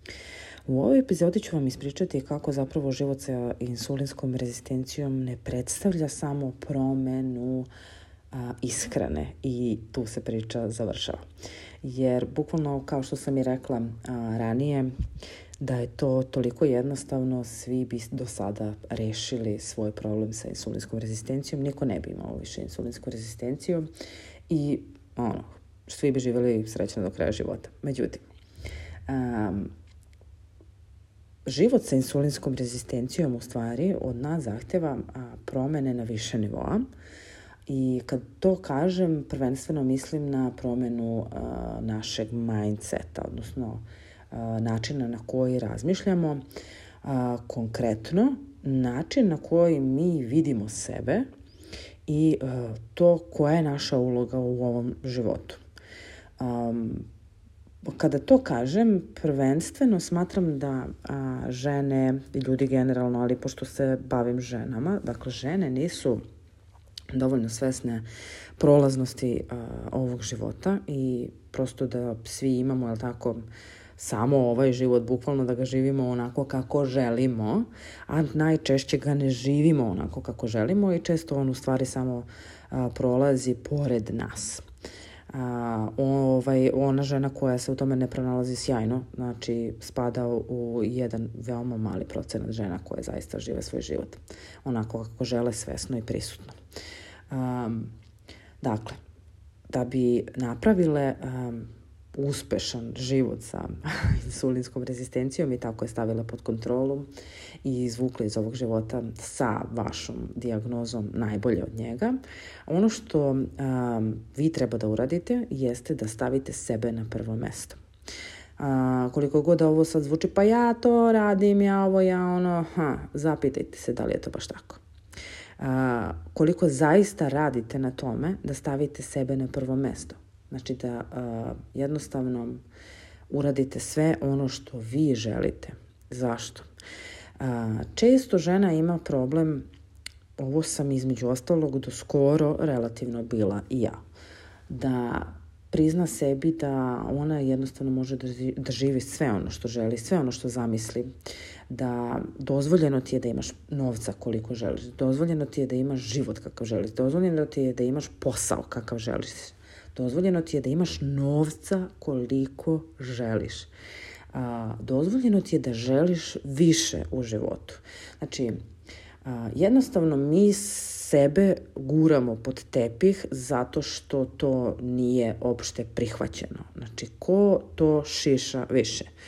U ovoj epizodi ću vam ispričati kako zapravo život sa insulinskom rezistencijom ne predstavlja samo promenu a, ishrane i tu se priča završava. Jer bukvalno kao što sam i rekla a, ranije, da je to toliko jednostavno, svi bi do sada rešili svoj problem sa insulinskom rezistencijom, niko ne bi imao više insulinsku rezistenciju i ono, svi bi živjeli srećno do kraja života. Međutim, um, život sa insulinskom rezistencijom u stvari od nas zahteva promene na više nivoa i kad to kažem, prvenstveno mislim na promenu a, našeg mindseta, odnosno a, načina na koji razmišljamo, a, konkretno način na koji mi vidimo sebe i to koja je naša uloga u ovom životu. Um, kada to kažem, prvenstveno smatram da a, žene i ljudi generalno, ali pošto se bavim ženama, dakle žene nisu dovoljno svesne prolaznosti a, ovog života i prosto da svi imamo, jel tako, samo ovaj život, bukvalno da ga živimo onako kako želimo, a najčešće ga ne živimo onako kako želimo i često on u stvari samo a, prolazi pored nas a, ovaj, ona žena koja se u tome ne pronalazi sjajno, znači spada u jedan veoma mali procenat žena koje zaista žive svoj život onako kako žele svesno i prisutno. Um, dakle, da bi napravile um, uspešan život sa insulinskom rezistencijom i tako je stavila pod kontrolu i izvukla iz ovog života sa vašom diagnozom najbolje od njega. Ono što um, vi treba da uradite jeste da stavite sebe na prvo mesto. A, koliko god ovo sad zvuči, pa ja to radim, ja ovo, ja ono, ha, zapitajte se da li je to baš tako. A, koliko zaista radite na tome da stavite sebe na prvo mesto. Znači da a, jednostavno uradite sve ono što vi želite. Zašto? A, često žena ima problem, ovo sam između ostalog do skoro relativno bila i ja, da prizna sebi da ona jednostavno može da, da živi sve ono što želi, sve ono što zamisli, da dozvoljeno ti je da imaš novca koliko želiš, dozvoljeno ti je da imaš život kakav želiš, dozvoljeno ti je da imaš posao kakav želiš, Dozvoljeno ti je da imaš novca koliko želiš. A, dozvoljeno ti je da želiš više u životu. Znači, a, jednostavno mi sebe guramo pod tepih zato što to nije opšte prihvaćeno. Znači, ko to šiša više?